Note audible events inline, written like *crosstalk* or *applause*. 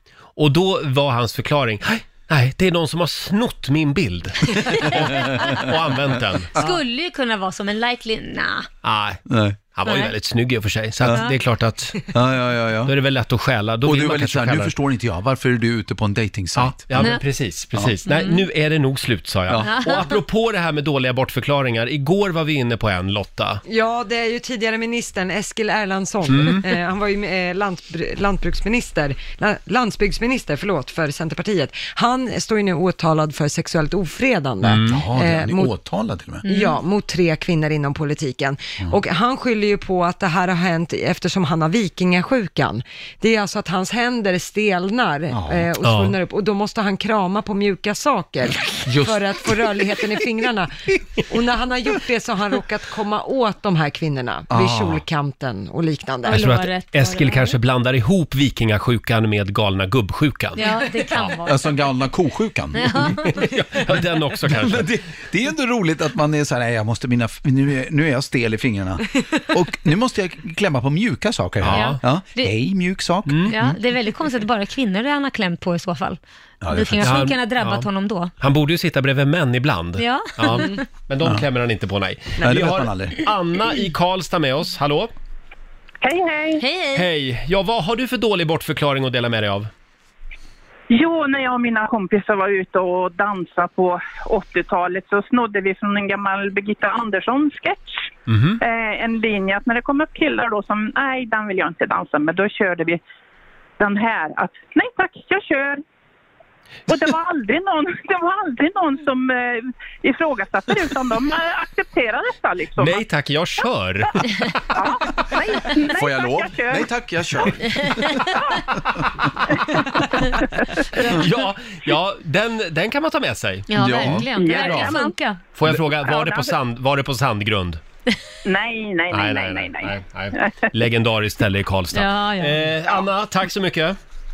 Och då var hans förklaring, "Nej, nej, det är någon som har snott *laughs* min bild och, och använt den. Skulle ju kunna vara som en likely, nah. Nej. Han var ju Nej. väldigt snygg i och för sig, så att Ja. det är klart att då är det väl lätt att stjäla. Då och vill du man var lite kanske såhär, nu stjäla. förstår inte jag, varför är du ute på en dejtingsajt? Ja, men precis, precis. Ja. Nej, Mm. nu är det nog slut sa jag. Ja. Och apropå det här med dåliga bortförklaringar, igår var vi inne på en Lotta. Ja, det är ju tidigare ministern Eskil Erlandsson. Mm. Eh, han var ju eh, lantbr- lantbruksminister, la, landsbygdsminister, förlåt, för Centerpartiet. Han står ju nu åtalad för sexuellt ofredande. Eh, Mm. Jaha, det- han är mot- åtalad till och med. Ja, mot tre kvinnor inom politiken. Och han skyller ju på att det här har hänt eftersom han har vikingasjukan. Det är alltså att hans händer stelnar eh, och Ja. svullnar upp och då måste han krama på mjuka saker Just. för att få rörligheten i *laughs* fingrarna. Och när han har gjort det så har han råkat komma åt de här kvinnorna vid Ah. kjolkanten och liknande. Jag tror att Eskil kanske blandar ihop vikingasjukan med galna gubbsjukan. Ja, det kan vara. Alltså galna kosjukan. Ja, *laughs* den också kanske. Men det, det är ändå roligt att man är så här, nej, jag måste mina, f- nu, är, nu är jag stel i *laughs* fingrarna. Och nu måste jag klämma på mjuka saker. här. Ja. Mm. Ja. Det- Hej, mjuk sak. Ja, det är väldigt konstigt att bara kvinnor han har klämt på i så fall. Ja, det är Vikingasjukan faktiskt- har drabbat Ja. honom då. Han borde ju sitta bredvid män ibland. Ja. Mm. Men de Ja. klämmer han inte på, nej. Nej, det vi vet har man aldrig. Anna i Karlstad med oss, hallå? Hej, hej. Hej! Ja, vad har du för dålig bortförklaring att dela med dig av? Jo, när jag och mina kompisar var ute och dansade på 80-talet så snodde vi från en gammal Birgitta Andersson-sketch Mhm. eh, en linje att när det kom upp killar då som nej, den vill jag inte dansa med, då körde vi den här att nej tack, jag kör. Och det var aldrig någon, *laughs* det var aldrig någon som eh, ifrågasatte det utan de eh, accepterade detta liksom. Nej tack, *laughs* jag kör! Får jag lov? jag kör. Nej tack, jag kör. ja, ja den, den kan man ta med sig. Ja, verkligen. Det Bra. verkar funka. Får jag fråga, var det på, sand, var det på sandgrund? Nej, nej, nej, nej, nej, nej. nej. Legendariskt ställe i Karlstad. Ja, ja. Eh, Anna, tack så mycket.